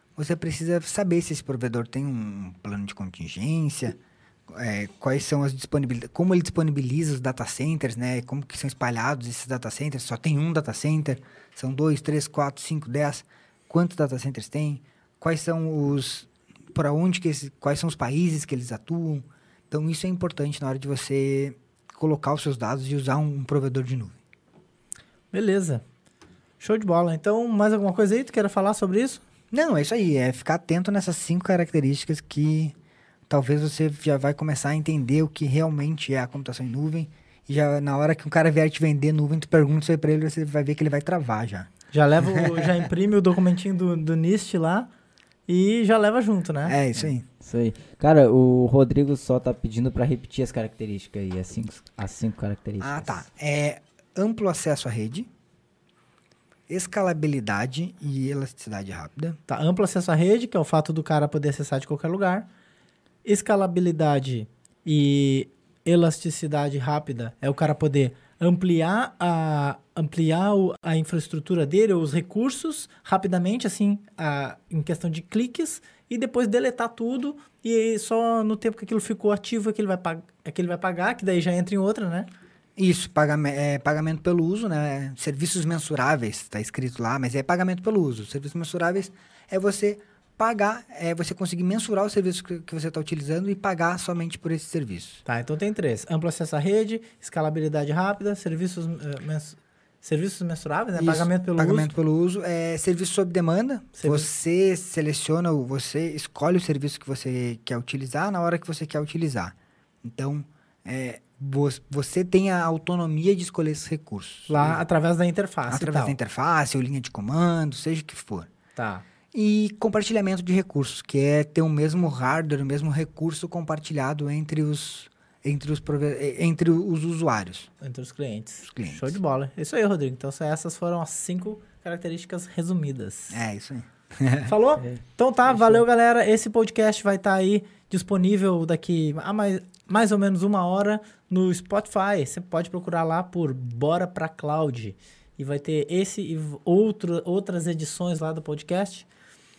você precisa saber se esse provedor tem um plano de contingência, é, quais são as disponibilidades, como ele disponibiliza os data centers, né? Como que são espalhados esses data centers, só tem um data center, são dois, três, quatro, cinco, dez, quantos data centers tem, quais são os para onde que esse, quais são os países que eles atuam. Então isso é importante na hora de você colocar os seus dados e usar um, provedor de nuvem. Beleza. Show de bola. Então, mais alguma coisa aí? Tu queira falar sobre isso? Não, é isso aí, é ficar atento nessas cinco características que talvez você já vai começar a entender o que realmente é a computação em nuvem. E já na hora que um cara vier te vender nuvem, tu pergunta isso aí pra ele, você vai ver que ele vai travar já. Já leva, já imprime o documentinho do, do NIST lá e já leva junto, né? É, isso aí. Isso aí. Cara, o Rodrigo só tá pedindo pra repetir as características aí, as cinco, as cinco características. Ah, tá. É amplo acesso à rede, escalabilidade e elasticidade rápida. Tá, amplo acesso à rede, que é o fato do cara poder acessar de qualquer lugar. Escalabilidade e elasticidade rápida é o cara poder ampliar a, ampliar a infraestrutura dele, os recursos, rapidamente, assim, a- em questão de cliques, e depois deletar tudo, e só no tempo que aquilo ficou ativo é que ele vai, é que ele vai pagar, que daí já entra em outra, né? Isso, pagame- é, pagamento pelo uso, né? Serviços mensuráveis, tá escrito lá, mas é pagamento pelo uso. Serviços mensuráveis é você pagar, é você conseguir mensurar o serviço que, que você está utilizando e pagar somente por esse serviço. Tá, então tem três. Amplo acesso à rede, escalabilidade rápida, serviços, eh, mens- serviços mensuráveis, né? Isso, Pagamento pelo pagamento uso. pelo uso é serviço sob demanda. Serviço- Você seleciona, você escolhe o serviço que você quer utilizar na hora que você quer utilizar. Então, é, vo- você tem a autonomia de escolher esses recursos. Lá através da interface através da interface ou linha de comando, seja o que for. Tá. E compartilhamento de recursos, que é ter o mesmo hardware, o mesmo recurso compartilhado entre os, entre os, entre os usuários. Entre os clientes. Os clientes. Show de bola. Isso aí, Rodrigo. Então, só essas foram as cinco características resumidas. É, isso aí. Falou? É. Então tá, Fechou. valeu, galera. Esse podcast vai estar aí disponível daqui a mais, mais ou menos uma hora no Spotify. Você pode procurar lá por Bora Pra Cloud. E vai ter esse e outro, outras edições lá do podcast.